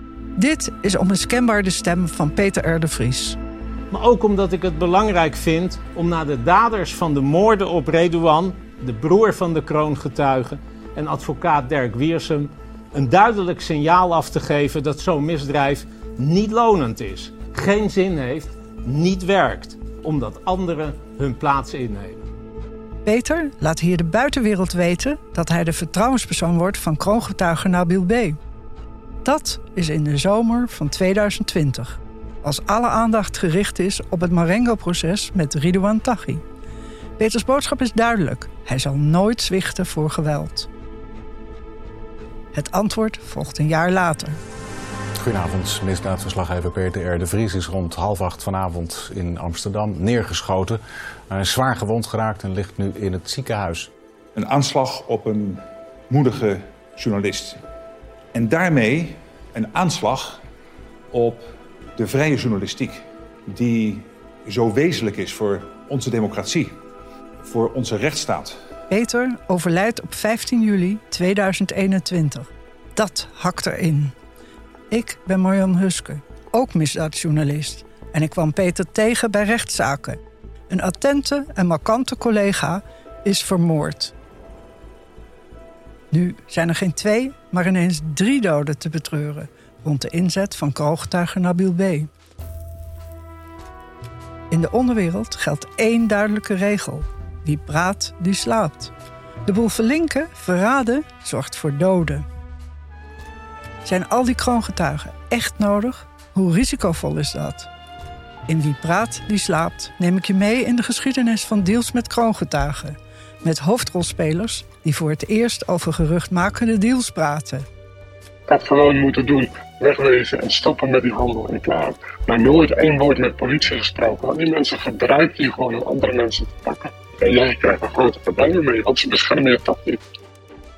Dit is onmiskenbaar de stem van Peter R. de Vries. Maar ook omdat ik het belangrijk vind om naar de daders van de moorden op Redouan, de broer van de kroongetuige, en advocaat Dirk Wiersum, een duidelijk signaal af te geven dat zo'n misdrijf niet lonend is, geen zin heeft, niet werkt, omdat anderen hun plaats innemen. Peter laat hier de buitenwereld weten dat hij de vertrouwenspersoon wordt van kroongetuige Nabil B. Dat is in de zomer van 2020, als alle aandacht gericht is op het Marengo-proces met Ridouan Taghi. Peters boodschap is duidelijk: hij zal nooit zwichten voor geweld. Het antwoord volgt een jaar later. Goedenavond, misdaadverslaggever Peter R. de Vries is rond half acht vanavond in Amsterdam neergeschoten. Hij is zwaar gewond geraakt en ligt nu in het ziekenhuis. Een aanslag op een moedige journalist. En daarmee een aanslag op de vrije journalistiek, die zo wezenlijk is voor onze democratie, voor onze rechtsstaat. Peter overlijdt op 15 juli 2021. Dat hakt erin. Ik ben Marjan Huske, ook misdaadjournalist. En ik kwam Peter tegen bij rechtszaken. Een attente en markante collega is vermoord. Nu zijn er geen twee, maar ineens drie doden te betreuren rond de inzet van kroogtuiger Nabil B. In de onderwereld geldt één duidelijke regel: wie praat, die slaapt. De boel verlinken, verraden, zorgt voor doden. Zijn al die kroongetuigen echt nodig? Hoe risicovol is dat? In Wie praat, die slaapt neem ik je mee in de geschiedenis van deals met kroongetuigen. Met hoofdrolspelers die voor het eerst over geruchtmakende deals praten. Ik had gewoon moeten doen, wegwezen en stoppen met die handel en klaar. Maar nooit één woord met politie gesproken. Die mensen gebruiken die gewoon om andere mensen te pakken. En jij krijgt er grote problemen mee, want ze beschermen je toch niet.